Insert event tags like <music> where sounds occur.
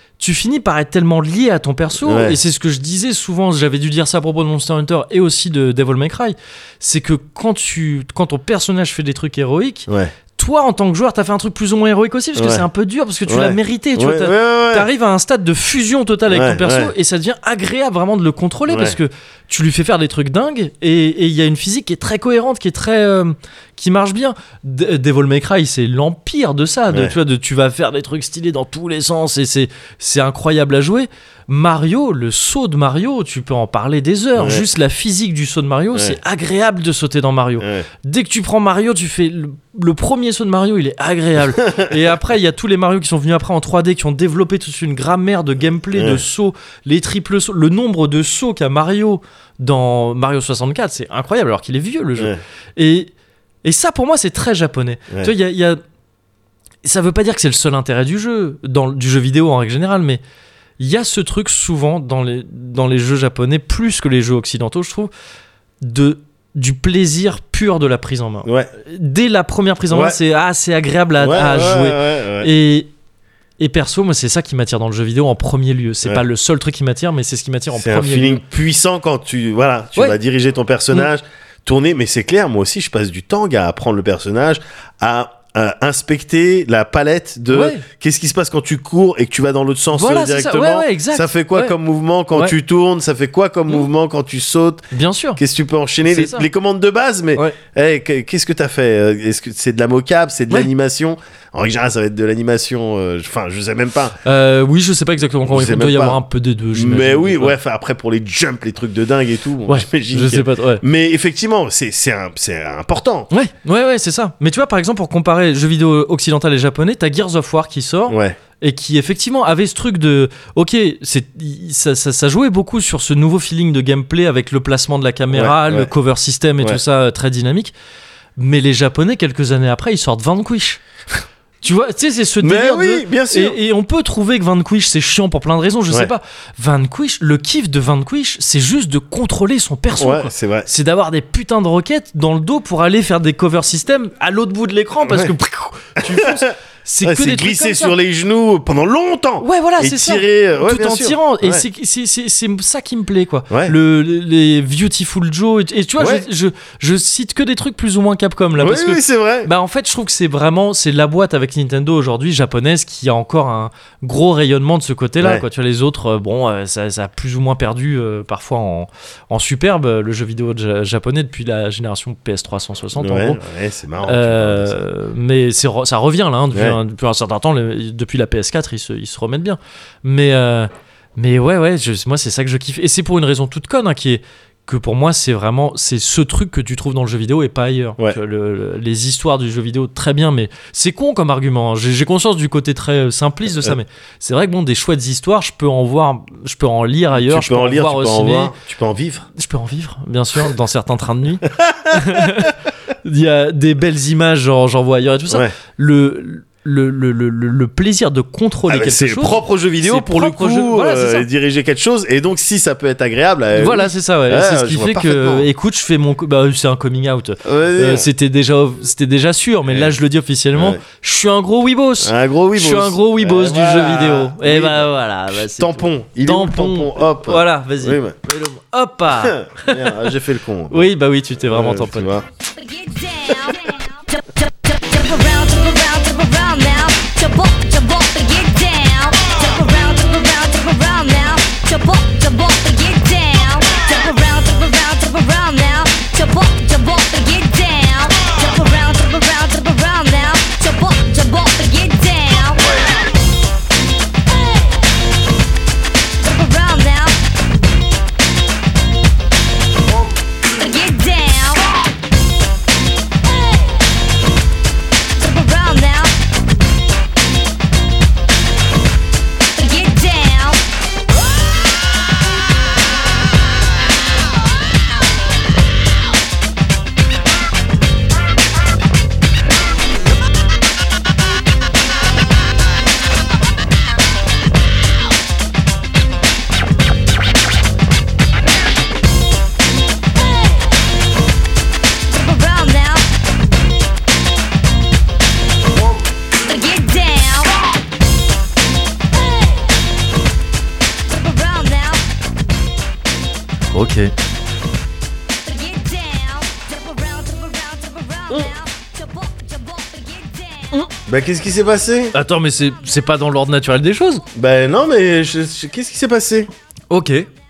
Tu finis par être tellement lié à ton perso, Ouais. et c'est ce que je disais souvent, j'avais dû dire ça à propos de Monster Hunter et aussi de Devil May Cry, c'est que quand, tu, quand ton personnage fait des trucs héroïques, Ouais. toi en tant que joueur t'as fait un truc plus ou moins héroïque aussi parce que Ouais. c'est un peu dur parce que tu Ouais. l'as mérité tu Ouais, vois, t'as- ouais, ouais, ouais. t'arrives à un stade de fusion totale avec Ouais, ton perso ouais. et ça devient agréable vraiment de le contrôler Ouais. parce que tu lui fais faire des trucs dingues et et il y a une physique qui est très cohérente qui est très euh, qui marche bien D- Devil May Cry c'est l'empire de ça de, Ouais. tu vois de tu vas faire des trucs stylés dans tous les sens et c'est c'est incroyable à jouer Mario le saut de Mario tu peux en parler des heures Ouais. juste la physique du saut de Mario Ouais. c'est agréable de sauter dans Mario Ouais. Dès que tu prends Mario, tu fais le, le premier saut de Mario, il est agréable. et après, il y a tous les Mario qui sont venus après en 3D, qui ont développé toute une grammaire de gameplay, de Ouais. sauts, les triples sauts, le nombre de sauts qu'a Mario dans Mario 64, c'est incroyable, alors qu'il est vieux le jeu. Ouais. Et, et ça, pour moi, c'est très japonais. Ouais. Tu vois, il y a, il y a- ça veut pas dire que c'est le seul intérêt du jeu, dans, le- du jeu vidéo en règle générale, mais il y a ce truc souvent dans les, dans les jeux japonais, plus que les jeux occidentaux, je trouve, de du plaisir pur de la prise en main. Ouais. Dès la première prise en main, Ouais. c'est ah, c'est agréable à, Ouais, à ouais, jouer. ouais, ouais. Et, et perso, moi, c'est ça qui m'attire dans le jeu vidéo en premier lieu. C'est Ouais. pas le seul truc qui m'attire, mais c'est ce qui m'attire en C'est un premier feeling lieu. puissant quand tu voilà, tu Ouais. Mm. vas diriger ton personnage, tourner. Mais c'est clair, moi aussi, je passe du temps gars, à apprendre le personnage, à euh, inspecter la palette de Ouais. qu'est-ce qui se passe quand tu cours et que tu vas dans l'autre sens Voilà, euh, c'est ça. directement. Ouais, ouais, exact. Ça fait quoi Ouais. comme mouvement quand Ouais. tu tournes Ça fait quoi comme Mm. mouvement quand tu sautes Bien sûr. Qu'est-ce que tu peux enchaîner C'est les, ça. les commandes de base, mais Ouais. hey, que- qu'est-ce que t'as fait Euh, Est-ce que c'est de la mocap C'est de Ouais. l'animation En règle générale, ça va être de l'animation. euh, Enfin, je sais même pas. Euh, oui, je sais pas exactement comment Je il sais faut- doit y même pas. avoir un peu des deux. j'imagine. Mais oui, ouais. Enfin, après pour les jumps, les trucs de dingue et tout. bon, Ouais, <laughs> j'imagine je que- sais pas. Ouais. Mais effectivement, c'est c'est un- c'est important. Ouais, ouais, ouais, c'est ça. Mais tu vois, par exemple, pour comparer jeux vidéo occidental et japonais, t'as Gears of War qui sort Ouais. et qui effectivement avait ce truc de. Ok, c'est y- ça, ça, ça jouait beaucoup sur ce nouveau feeling de gameplay avec le placement de la caméra, Ouais, le ouais. cover system et Ouais. tout ça euh, très dynamique. Mais les japonais, quelques années après, ils sortent Vanquish. <laughs> tu vois, tu sais, c'est ce Mais délire de- oui, bien sûr. Et, et on peut trouver que Vanquish c'est chiant pour plein de raisons, je Ouais. sais pas. Vanquish, le kiff de Vanquish, c'est juste de contrôler son perso. Ouais, quoi. c'est vrai. C'est d'avoir des putains de roquettes dans le dos pour aller faire des cover systems à l'autre bout de l'écran parce que tu fonces. C'est Ouais, que C'est des trucs glisser comme ça. sur les genoux pendant longtemps. Ouais, voilà, et c'est ça. tirer. euh, ouais, tout bien en sûr. tirant et Ouais. c'est c'est- c'est- c'est ça qui me plaît quoi Ouais. le les beautiful Joe et, et tu vois Ouais. je, je je cite que des trucs plus ou moins Capcom là Oui, parce que oui, c'est vrai. bah en fait je trouve que c'est vraiment c'est la boîte avec Nintendo aujourd'hui japonaise qui a encore un gros rayonnement de ce côté-là Ouais. quoi. Tu vois les autres euh, bon euh, ça, ça a plus ou moins perdu euh, parfois en, en superbe euh, le jeu vidéo ja- japonais depuis la génération PS360 en Ouais, gros. ouais, c'est marrant. tu Euh, parles de ça. mais c'est re- ça revient là hein, depuis, Ouais. un, depuis un certain temps le- depuis la PS4 ils se, ils se remettent bien mais euh, mais ouais ouais je- moi c'est ça que je kiffe et c'est pour une raison toute conne hein, qui est que pour moi c'est vraiment c'est ce truc que tu trouves dans le jeu vidéo et pas ailleurs Ouais. Tu vois, le- le- les histoires du jeu vidéo très bien mais c'est con comme argument hein. j'ai j'ai conscience du côté très euh, simpliste de ça Euh. mais c'est vrai que bon des chouettes histoires je peux en voir je peux en lire ailleurs tu je peux en lire, tu voir peux au en ciné, voir, tu peux en vivre. je peux en vivre, bien sûr, dans certains trains de nuit. <laughs> Il y a des belles images, genre j'en vois ailleurs et tout ça. Ouais. Le, le, le, le, le- le plaisir de contrôler Ah bah, Oh, quelque c'est chose. propre au jeu vidéo C'est pour le propre au coup, jeu- voilà, c'est euh, ça. diriger quelque chose. Et donc, si ça peut être agréable, euh, Voilà, c'est ça, ouais. Ouais, c'est ce qui je vois fait parfaitement. que, écoute, je fais mon. co- Bah, c'est un coming out. oui. Ouais, Euh, ouais. c'était déjà c'était déjà sûr mais là je le dis officiellement Ouais. je suis un gros weebos un gros oui. Euh, je suis un gros weebos du jeu vidéo et bah voilà bah, c'est tampon, il est où le Tampon. tampon, hop. tout. voilà vas-y Oui, bah. Mets-le-moi. hop <laughs> ah. Merde, ah, j'ai fait le con. oui bah oui tu t'es vraiment Euh, tu tamponné vois. Get down. Jump, jump, jump, jump around, jump around, jump around now. Jump up, jump up and get down. Jump around, jump around, jump around now. Jump up, jump up and get down. Jump around, jump around, jump around now. Jump up, jump up and get down. Jump around, jump around, jump around now. Jump up, jump up and get down. Jump around now. Get down. Jump around now. Get down. Jump around now. Get down. Jump around now. ok Get down. Jump around, jump around, jump around now. Jump up, jump up and get down. Bah, qu'est-ce qui s'est passé attends mais c'est c'est pas dans l'ordre naturel des choses Bah, non, mais je- je- qu'est-ce qui s'est passé ok